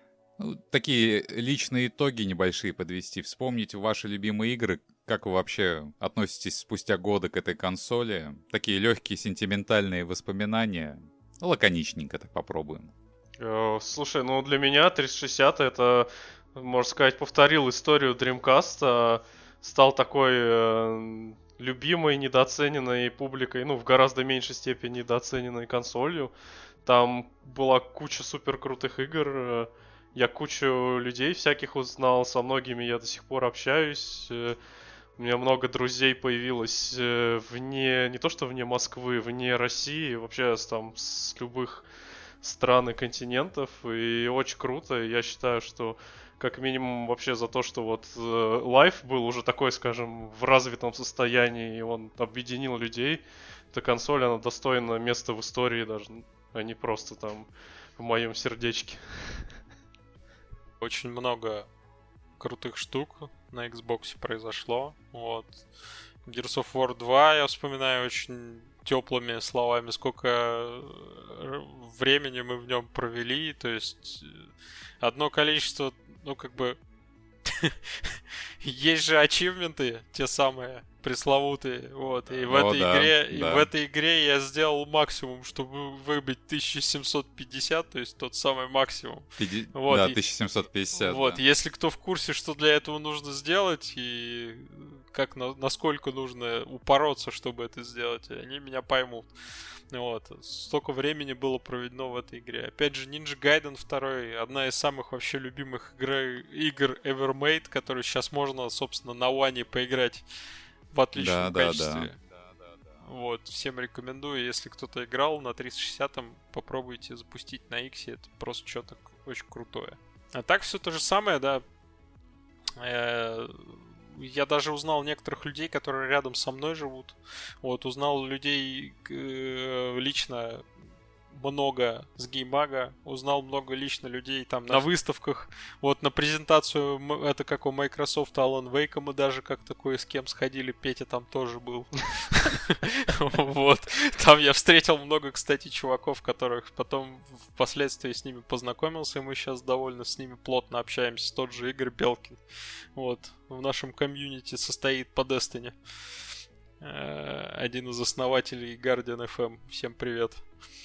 ну, такие личные итоги небольшие подвести, вспомнить ваши любимые игры, как вы вообще относитесь спустя годы к этой консоли? Такие легкие сентиментальные воспоминания. Лаконичненько так попробуем. Э, слушай, ну для меня 360 это, можно сказать, повторил историю Dreamcast, стал такой э, любимой, недооцененной публикой, ну, в гораздо меньшей степени недооцененной консолью. Там была куча супер крутых игр. Э, я кучу людей всяких узнал, со многими я до сих пор общаюсь. У меня много друзей появилось э, вне, не то что вне Москвы, вне России, вообще там с любых стран и континентов, и очень круто. Я считаю, что как минимум вообще за то, что вот лайф э, был уже такой, скажем, в развитом состоянии, и он объединил людей, эта консоль, она достойна места в истории даже, а не просто там в моем сердечке. Очень много крутых штук на Xbox произошло. Вот. Gears of War 2 я вспоминаю очень теплыми словами, сколько э, времени мы в нем провели. То есть э, одно количество, ну как бы есть же ачивменты, те самые пресловутые, вот, и в О, этой да, игре, да. и в этой игре я сделал максимум, чтобы выбить 1750, то есть тот самый максимум. Пяти... Вот, да, 1750. Вот, да. если кто в курсе, что для этого нужно сделать и как на, насколько нужно упороться, чтобы это сделать, они меня поймут. Вот. Столько времени было проведено в этой игре. Опять же, Ninja Gaiden 2, одна из самых вообще любимых игр, игр ever made, которую сейчас можно, собственно, на One поиграть в отличном да, качестве. Да, да. Вот, всем рекомендую, если кто-то играл на 360-м, попробуйте запустить на X, это просто что-то очень крутое. А так все то же самое, да. Э, я даже узнал некоторых людей, которые рядом со мной живут. Вот, узнал людей э, лично много с геймага, узнал много лично людей там на выставках. Вот на презентацию, это как у Microsoft Alan Wake мы даже как такое с кем сходили, Петя там тоже был. Вот. Там я встретил много, кстати, чуваков, которых потом впоследствии с ними познакомился, и мы сейчас довольно с ними плотно общаемся. Тот же Игорь Белкин. Вот. В нашем комьюнити состоит по Destiny. Э, один из основателей Guardian FM. Всем привет.